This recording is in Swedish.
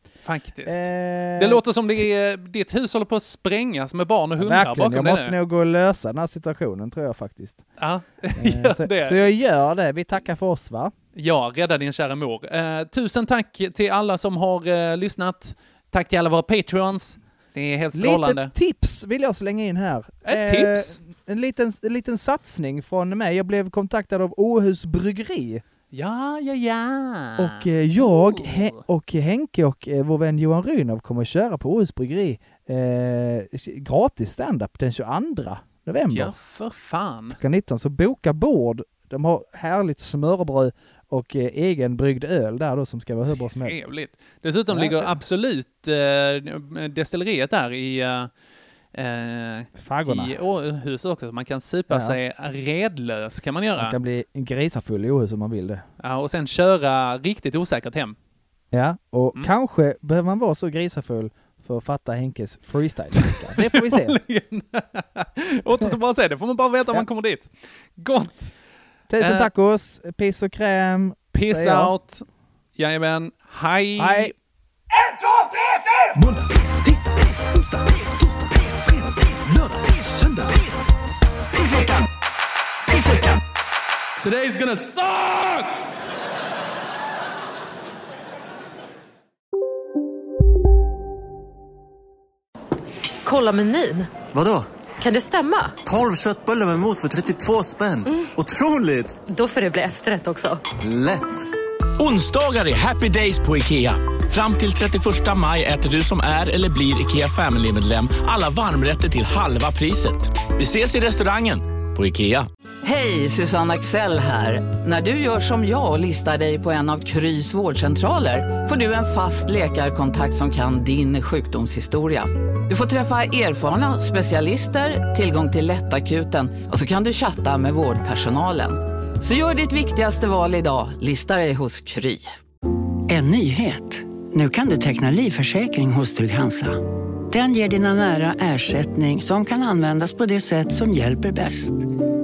faktiskt. Eh, det låter som det är, ditt hus håller på att sprängas med barn och hundar Verkligen, bakom jag dig måste nu. nog gå och lösa den här situationen tror jag faktiskt. Ja, Eh, gör så, det. så jag gör det. Vi tackar för oss va? Ja, rädda din kära mor. Eh, tusen tack till alla som har eh, lyssnat. Tack till alla våra patreons. Det är helt strålande. Litet tips vill jag slänga in här. Eh, Ett tips? En liten, en liten satsning från mig. Jag blev kontaktad av Åhus Bryggeri. Ja, ja, ja. Och eh, jag He- och Henke och eh, vår vän Johan Rynov kommer att köra på Åhus Bryggeri eh, gratis standup den 22 november. Ja, för fan. Klockan 19. Så boka bord. De har härligt smörbröd och eh, egenbryggd öl där då som ska vara hur bra som helst. Trevligt. Dessutom Ja. ligger absolut eh, destilleriet där i... Eh, eh, Faggorna. I Åhus också. Man kan supa Ja. sig redlös, kan man göra. Man kan bli grisafull i Åhus om man vill det. Ja, och sen köra riktigt osäkert hem. Ja, och kanske behöver man vara så grisafull för att fatta Henkes freestyle. Det får vi se. Återstår bara att se, det får man bara veta om man kommer dit. Gott! Tusen Eh, tacos, piss och kräm. Piss säger jag. out! Jajamän, hej! Hej. Måndag, tisdag, onsdag, fredag, lördag, söndag. Pissveckan! Pissveckan! Today's gonna suck! Kolla menyn. Vadå? Kan det stämma? Mm. 12 köttbullar med mos för 32 spänn. Otroligt! Då får det bli efterrätt också. Lätt! Onsdagar är happy days på IKEA. Fram till 31 maj äter du som är eller blir IKEA Family-medlem alla varmrätter till halva priset. Vi ses i restaurangen på IKEA. Hej, Susanne Axel här. När du gör som jag och listar dig på en av Krys vårdcentraler får du en fast läkarkontakt som kan din sjukdomshistoria. Du får träffa erfarna specialister, tillgång till lättakuten och så kan du chatta med vårdpersonalen. Så gör ditt viktigaste val idag, listar dig hos Kry. En nyhet. Nu kan du teckna livförsäkring hos Trygg-Hansa. Den ger dina nära ersättning som kan användas på det sätt som hjälper bäst.